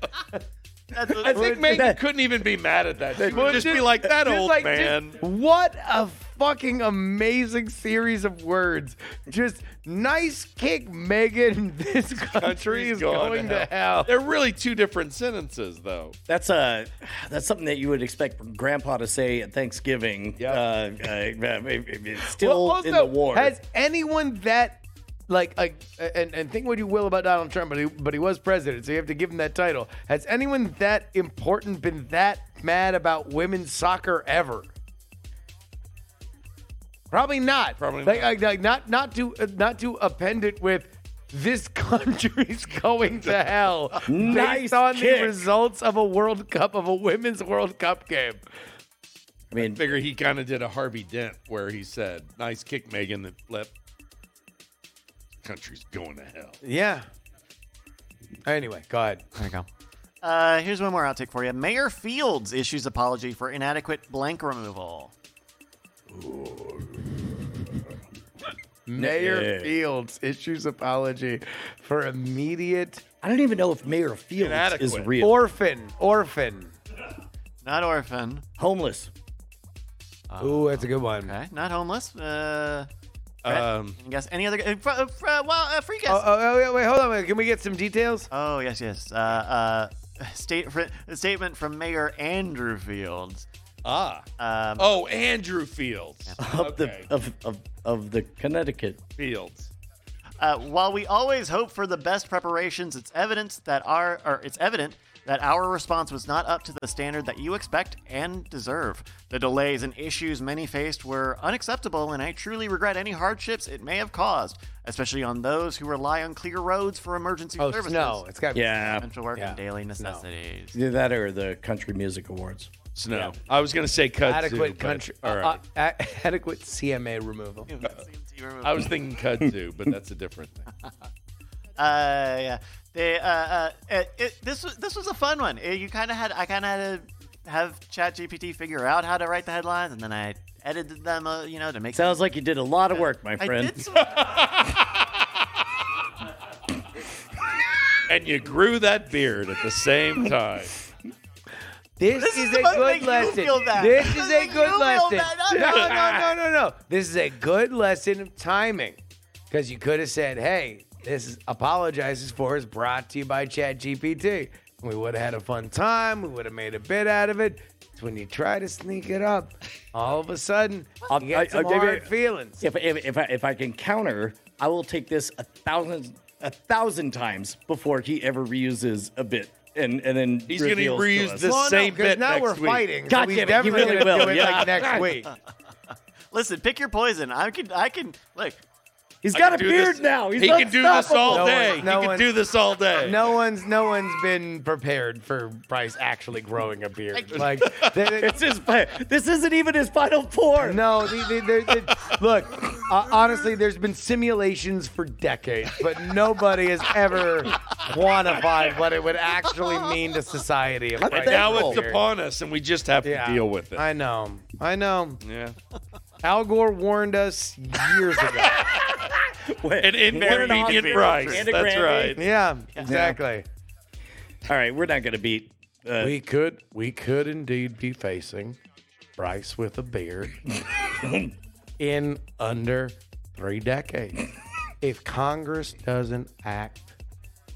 that's what- I think Megan that- couldn't even be mad at that. She Well, would just be like that just old like, just- man. what a fucking amazing series of words. Just nice kick, Megan. This country Country's is going to hell. They're really two different sentences, though. That's a that's something that you would expect Grandpa to say at Thanksgiving. Yeah. Uh, uh, if- if it's still Well, in also, the war. Has anyone that like I- and and think what you will about Donald Trump, but he but he was president, so you have to give him that title. Has anyone that important been that mad about women's soccer ever? Probably not. Probably like, not. Like, like not not to uh, not to append it with this country's going to hell Nice based on kick. the results of a World Cup of a women's World Cup game. I mean, Figure he kind of did a Harvey Dent where he said, "Nice kick, Megan." That flip. Country's going to hell. Yeah. Anyway, go ahead. There you go. Uh, here's one more outtake for you. Mayor Fields issues apology for inadequate blank removal. Mayor Yeah. Fields issues apology for immediate I don't even know if Mayor Fields is Inadequate. real. orphan. Orphan. Not orphan. homeless. Ooh, that's a good one. Okay. Not homeless. Uh, Brett, Um, can you guess any other? Uh, fr- uh, fr- uh, well, uh, free guess. Oh, oh, oh, wait, hold on. Wait. Can we get some details? Oh yes, yes. Uh, uh, state fr- a statement from Mayor Andrew Fields. ah. Um, Oh, Andrew Fields. Of Okay. the of, of of the Connecticut. Fields. uh, while we always hope for the best preparations, it's evidence that our or it's evident that our response was not up to the standard that you expect and deserve. The delays and issues many faced were unacceptable, and I truly regret any hardships it may have caused, especially on those who rely on clear roads for emergency Oh, services, snow. It's got to be. Yeah, essential work, Yeah. and daily necessities. either that or the Country Music Awards. Snow. I was gonna say kudzu. Adequate but- country. all right. uh, uh, a- adequate CMA removal. I was thinking kudzu, but that's a different thing. Uh, yeah. They, uh, uh, it, it, this was this was a fun one. It- you kind of had I kind of had to have ChatGPT figure out how to write the headlines, and then I edited them, uh, you know, to make. Sounds like you did a lot of work, my I friend. did some- And you grew that beard at the same time. This, is, supposed a to good make you lesson. feel bad. This This is is a you good feel lesson. bad, No, not no, no, no, no. This is a good lesson of timing. Because you could have said, hey, this is, apologizes for is brought to you by ChatGPT. And we would have had a fun time. We would have made a bit out of it. It's when you try to sneak it up, all of a sudden, I'll- you get I- I'll some give you- hard feelings. If if if I, if I can counter, I will take this a thousand a thousand times before he ever reuses a bit, and and then He's gonna reveals to reuse us. this- the Well, same 'cause bit now next we're week. fighting. God so we damn it, you definitely really gonna will, do it yeah. like next week. Listen, pick your poison. I can I can look. He's I got a can do beard this- now. He's he can do this all No day. one- no he can one- do this all day. No one's no one's been prepared for Bryce actually growing a beard. Like, they- they- It's his, fi- this isn't even his final four. no, they, they, they, they- look. Uh, honestly, there's been simulations for decades, but nobody has ever quantified what it would actually mean to society. if Bryce And now had a it's beard. upon us, and we just have to Yeah. deal with it. I know, I know. yeah. Al Gore warned us years ago. Wait, An inconvenient Warren Buffett price. and a That's Grammy. right. yeah, exactly. All right, we're not going to beat Uh, We could we could indeed be facing Bryce with a beard in under three decades. If Congress doesn't act,